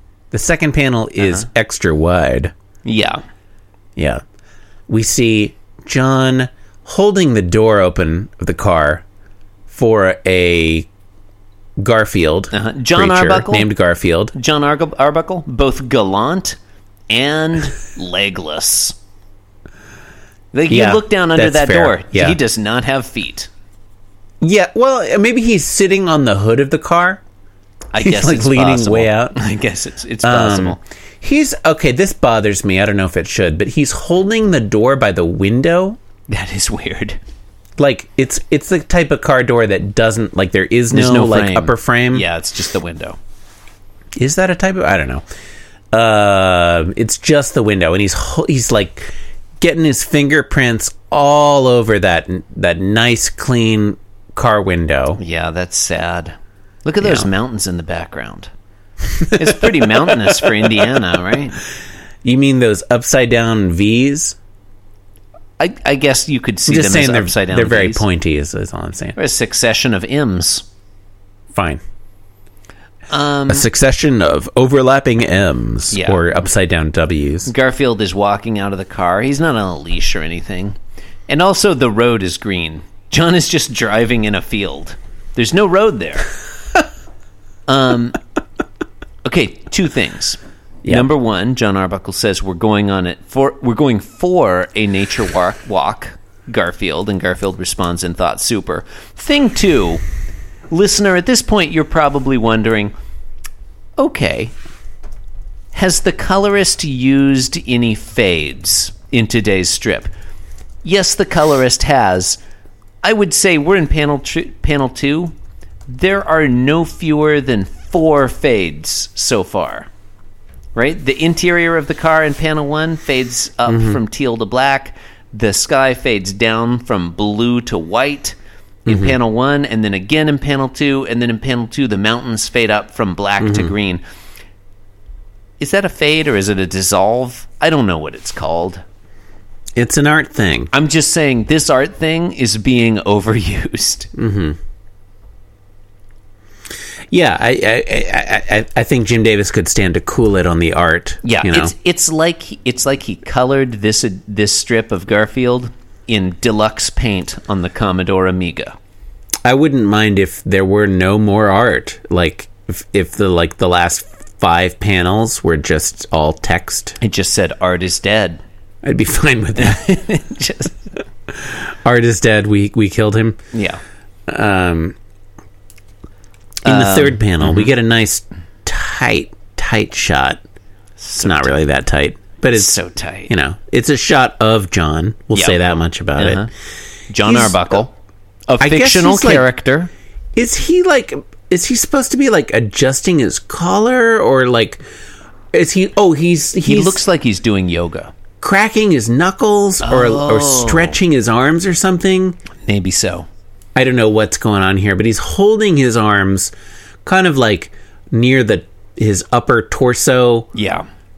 The second panel is extra wide. Yeah. Yeah, we see John holding the door open of the car for a Garfield, Uh-huh. John creature Arbuckle? named Garfield. John Ar- Arbuckle, both gallant and legless. Like Yeah, you look down under that's that fair. door, Yeah. he does not have feet. Yeah, well, uh, maybe he's sitting on the hood of the car. I He's, guess like, it's leaning possible. way out. I guess it's it's Um, possible. He's okay. This bothers me. I don't know if it should, but he's holding the door by the window. That is weird. Like it's it's the type of car door that doesn't like there is There's no, no, like frame. upper frame. Yeah, it's just the window. Is that a type of? I don't know. Uh, it's just the window, and he's ho- he's like getting his fingerprints all over that that nice clean car window. Yeah, that's sad. Look at those mountains in the background. it's pretty mountainous for Indiana, right? You mean those upside down V's? I, I guess you could see Just them as saying they're upside down. they're very Vs. pointy. Is, is all I'm saying. Or a succession of M's. Fine. Um, A succession of overlapping M's Yeah. or upside down W's. Garfield is walking out of the car. He's not on a leash or anything. And also, the road is green. John is just driving in a field. There's no road there. um, okay, two things. Yeah. Number one, John Arbuckle says we're going on it for we're going for a nature walk. Walk, Garfield, and Garfield responds in thought. Super thing two, listener. At this point, you're probably wondering, okay, has the colorist used any fades in today's strip? Yes, the colorist has. I would say we're in panel tr- panel 2. There are no fewer than 4 fades so far. Right? The interior of the car in panel 1 fades up from teal to black. The sky fades down from blue to white in panel 1 and then again in panel 2 and then in panel 2 the mountains fade up from black to green is that a fade or is it a dissolve? I don't know what it's called. It's an art thing. I'm just saying this art thing is being overused. Yeah, I I, I, I I think Jim Davis could stand to cool it on the art. Yeah, you know? it's it's like he- it's like he colored this this strip of Garfield in deluxe paint on the Commodore Amiga. I wouldn't mind if there were no more art. Like if, if the like the last five panels were just all text, It just said art is dead. I'd be fine with that. Just, art is dead. We we killed him. yeah. Um, in the Um, third mhm. panel, we get a nice tight tight shot. It's not really that tight. but it's so tight. You know, it's a shot of John. We'll Yeah. say that much about Uh-huh. it. John He's- Arbuckle, a I guess fictional he's like- character. Is he like? Is he supposed to be like adjusting his collar or like? Is he? Oh, he's he's he looks like he's doing yoga. cracking his knuckles or or Oh. stretching his arms or something. Maybe so. I don't know what's going on here, but he's holding his arms kind of like near the his upper torso Yeah.